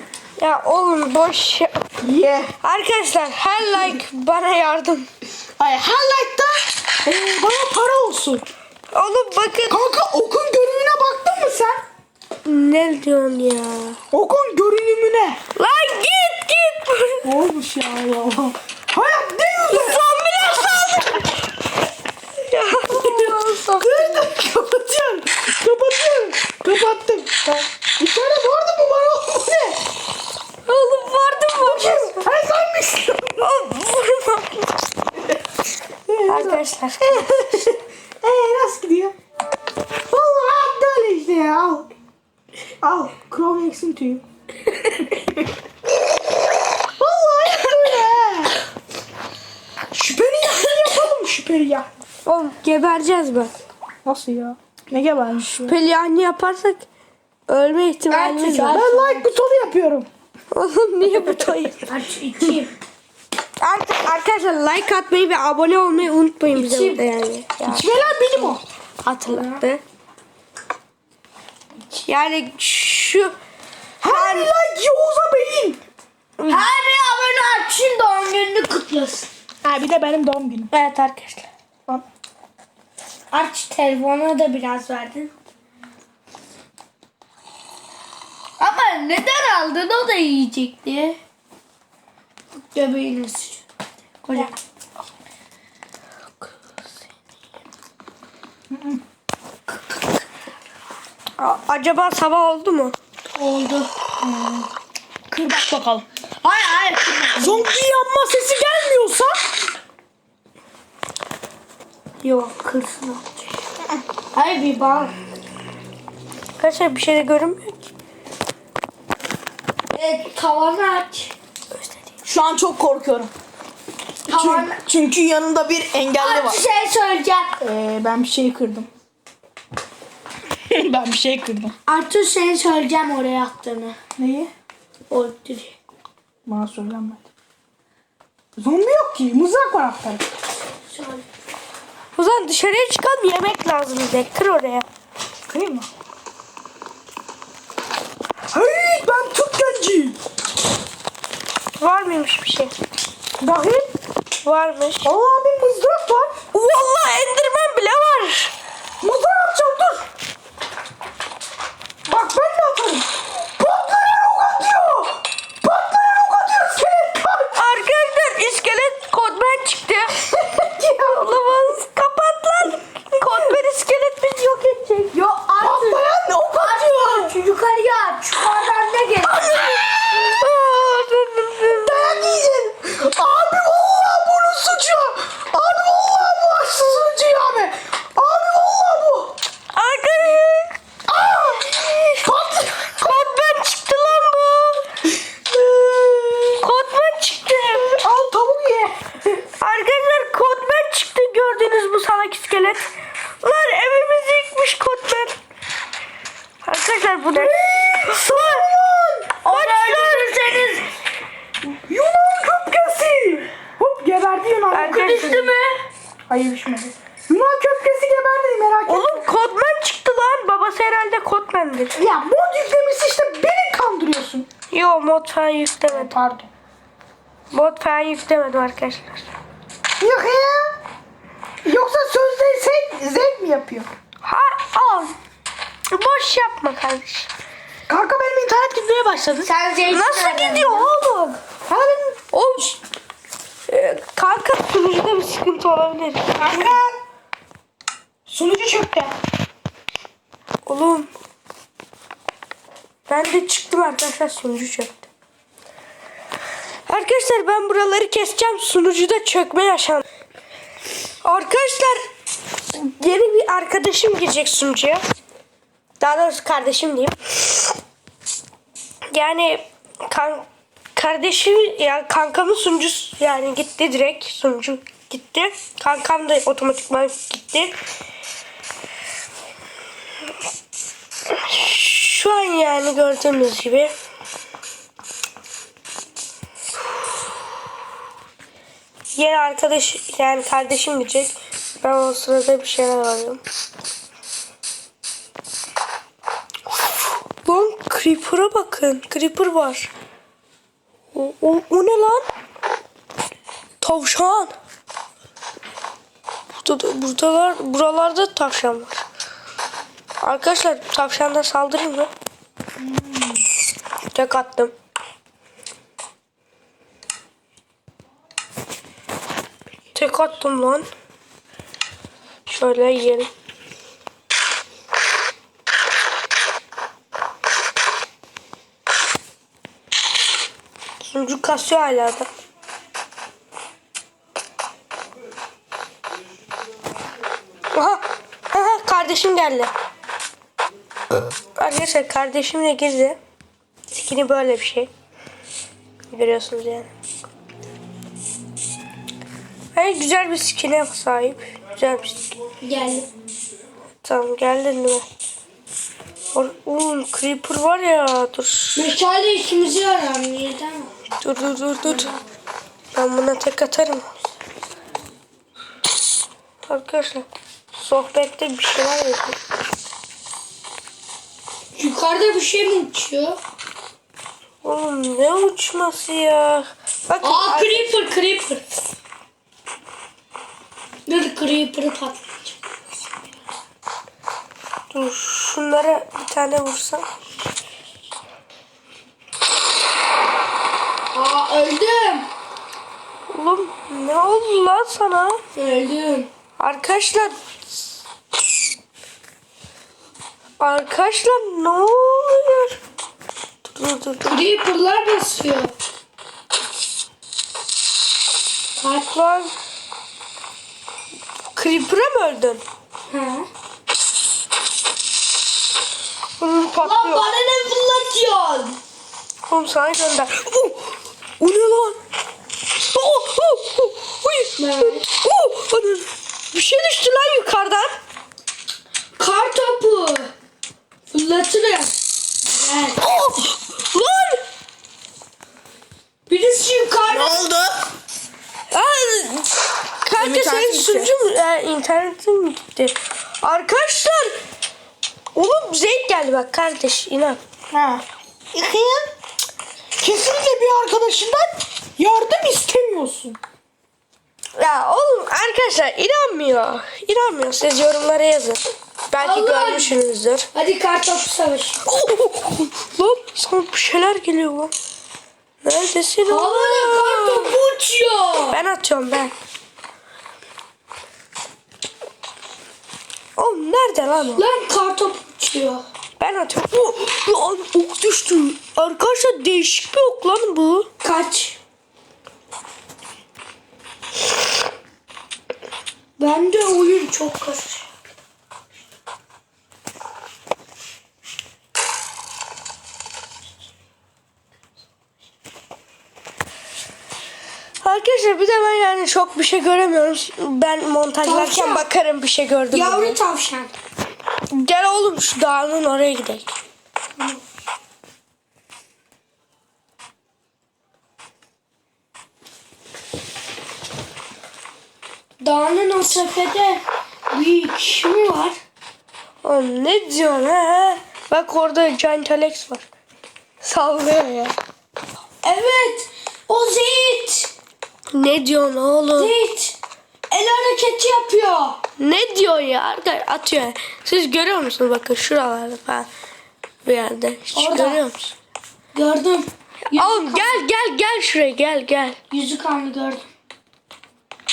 Ya oğlum boş ya- Ye. Arkadaşlar her like bana yardım. Hayır her like'da e, bana para olsun. Oğlum bakın. Kanka okun görünümüne baktın mı sen? Ne diyorsun ya? Okun görünümüne. Lan git git. Ne olmuş ya ya? Hayat ne güzel. Zombiler saldı. ya dur kapatıyorum. Kapatıyorum. Kapattım. Ha, Bir tane vardı mı bana? O ne? Oğlum vardı mı? Hayır sen misin? Oğlum vurma. Arkadaşlar. Eee nasıl gidiyor? Vallahi böyle işte ya. Al. Al. Chrome X'in tüyü. Vallahi böyle. Şüpheli yahni yapalım şüpheli yahni. Oğlum gebereceğiz bak. Nasıl ya? Ne gebermiş ya? Pelyani yaparsak ölme ihtimalimiz var. Ben like butonu yapıyorum. Oğlum niye bu toyu? Aç içeyim. Artık arkadaşlar like atmayı ve abone olmayı unutmayın bize burada yani. Ya, İçmeler benim o. hatırlattı. Yani şu Her like Yavuz'a beyin. Her bir abone açın doğum gününü kutlasın. Ha bir de benim doğum günüm. evet arkadaşlar. Aç telefona da biraz verdin. Ama neden aldın o da yiyecekti. Göbeğine A- acaba sabah oldu mu? Oldu. Kır bak bakalım. Hayır hayır. Zombi yanma sesi gelmiyorsa Yok kırsın. Hayır bir bal. Arkadaşlar bir şey de görünmüyor ki. Evet tavanı aç. şu an çok korkuyorum. Çünkü, çünkü yanında bir engelli var. aç şey söyleyeceğim. Ee, ben bir şey kırdım. ben bir şey kırdım. Artur seni söyleyeceğim oraya attığını. Neyi? O direği. Bana söylenmedi. Zombi yok ki. Mızrak var. Söyle. O zaman dışarıya çıkalım yemek lazım bize. Kır oraya. Kırayım mı? Hey ben Türk genciyim. Var mıymış bir şey? Dahil. Varmış. Allah bir mızrak var. Vallahi endirmen bile var. Mızrak atacağım dur. Bak ben de atarım. Patlayan ok atıyor. Patlayan ok atıyor. Iskelet. Arkadaşlar iskelet kodman çıktı. Olamaz. Kapat lan. Kodman iskelet bizi yok edecek. Yo Artur. Patlayan ok atıyor. Şu yukarıya aç. Yukarıdan ne geliyor? Dayak yiyeceksin. Abi vallahi bunun suçu. Abi vallahi bu haksızın suçu abi. Abi vallahi bu. Arkadaşlar. Aa! Pat. Kodman çıktı lan bu. Kodman çıktı. Al tavuk ye. Arkadaşlar kodman çıktı gördünüz bu salak iskelet. Lan evimizi yıkmış kodman. Arkadaşlar bu ne? Lan! Açlar! Yunan köpkesi. Hop geberdi Yunan. Arkadaşlar- Düştü mü? Hayır düşmedi. Yunan köpkesi geberdi merak etme. Oğlum kodman çıktı lan. Babası kodmandır. Ya mod yüklemiş işte beni kandırıyorsun. Yo mod falan yüklemedim. Pardon. Mod falan yüklemedim arkadaşlar. Yok ya. Yoksa sözde zevk, zevk mi yapıyor? Ha al. Boş yapma kardeşim. Kanka benim internet gitmeye başladı. Sen zeytin Nasıl gidiyor oğlum? Ha benim Oğlum. şş, e, kanka sunucuda bir sıkıntı olabilir. kanka. Sunucu çöktü. Oğlum. Ben de çıktım arkadaşlar sunucu çöktü. Arkadaşlar ben buraları keseceğim. Sunucuda çökme yaşandı. Arkadaşlar yeni bir arkadaşım girecek sunucuya. Daha doğrusu kardeşim diyeyim. Yani kan kardeşim yani kankamın sunucusu yani gitti direkt sunucu gitti. Kankam da otomatikman gitti. Şu an yani gördüğünüz gibi yeni arkadaş yani kardeşim gidecek. Ben o sırada bir şeyler arıyorum. Lan Creeper'a bakın. Creeper var. O, o, o ne lan? Tavşan. Burada, da- buradalar, buralarda tavşan var. Arkadaşlar tavşandan saldırır mı? Tek attım. Tek attım lan. Şöyle yiyelim. Sucuk kasıyor hala da. geldi. Arkadaşlar kardeşim de girdi. Skin'i böyle bir şey. Görüyorsunuz yani. Yani güzel bir skin'e sahip. Güzel bir skin. Geldim. Tamam geldin mi? Oğlum Creeper var ya dur. Meşale ikimizi yarar neden? Dur dur dur dur. Ben buna tek atarım. Arkadaşlar sohbette bir şeyler yapıyor. Yukarıda bir şey mi uçuyor? Oğlum ne uçması ya? Bakın Aa ar- creeper creeper. Dur creeper'ı patlatacağım. dur şunlara bir tane vursam. Aa öldüm. Oğlum ne oldu lan sana? Öldüm. Arkadaşlar Arkadaşlar ne oluyor? Dur dur dur. dur. Creeper'lar basıyor. Kaç Lan Creeper'a mı öldün? Oğlum Lan patlıyor. bana ne fırlatıyorsun? Oğlum sana gönder. Oh! O ne lan? Oh! Oh! Oh! Uy! Ne? Oh! Bir şey düştü lan yukarıdan. Kar topu. Fırlatırım. Gel. Oh! Lan! Birisi yukarıda. oldu? Aa, kanka senin internetim sunucun e, internetin mi gitti? Arkadaşlar Oğlum Zeyd geldi bak kardeş inan. Ha. Yıkayın. Kesinlikle bir arkadaşından yardım istemiyorsun. Ya oğlum arkadaşlar inanmıyor. İnanmıyor. Siz yorumlara yazın. Belki Allah! görmüşsünüzdür. Hadi kar topu savaşı. Lan sana bir şeyler geliyor lan. Neredesin Havada kar oğlum? topu uçuyor. Ben atıyorum ben. Oğlum nerede lan o? Lan kar topu uçuyor. Ben atıyorum. Oh, lan ok düştü. Arkadaşlar değişik bir ok lan bu. Kaç. Bende oyun çok kasıyor. Arkadaşlar bir de ben yani çok bir şey göremiyorum. Ben montajlarken Tavşan. bakarım bir şey gördüm. Yavru diye. tavşan. Gel oğlum şu dağın oraya gidelim. Dağının o tepede bir kişi mi var? Oğlum ne diyorsun ha? Bak orada Giant Alex var. Sallıyor ya. Evet. O Zeyt. Ne diyorsun oğlum? Zeyt. El hareketi yapıyor. Ne diyor ya? Arkadaş atıyor. Siz görüyor musunuz? Bakın şuralarda falan. Bir yerde. Hiç Orada. görüyor musun? Gördüm. Yüzü, Oğlum gel gel gel şuraya gel gel. yüzü kanlı gördüm.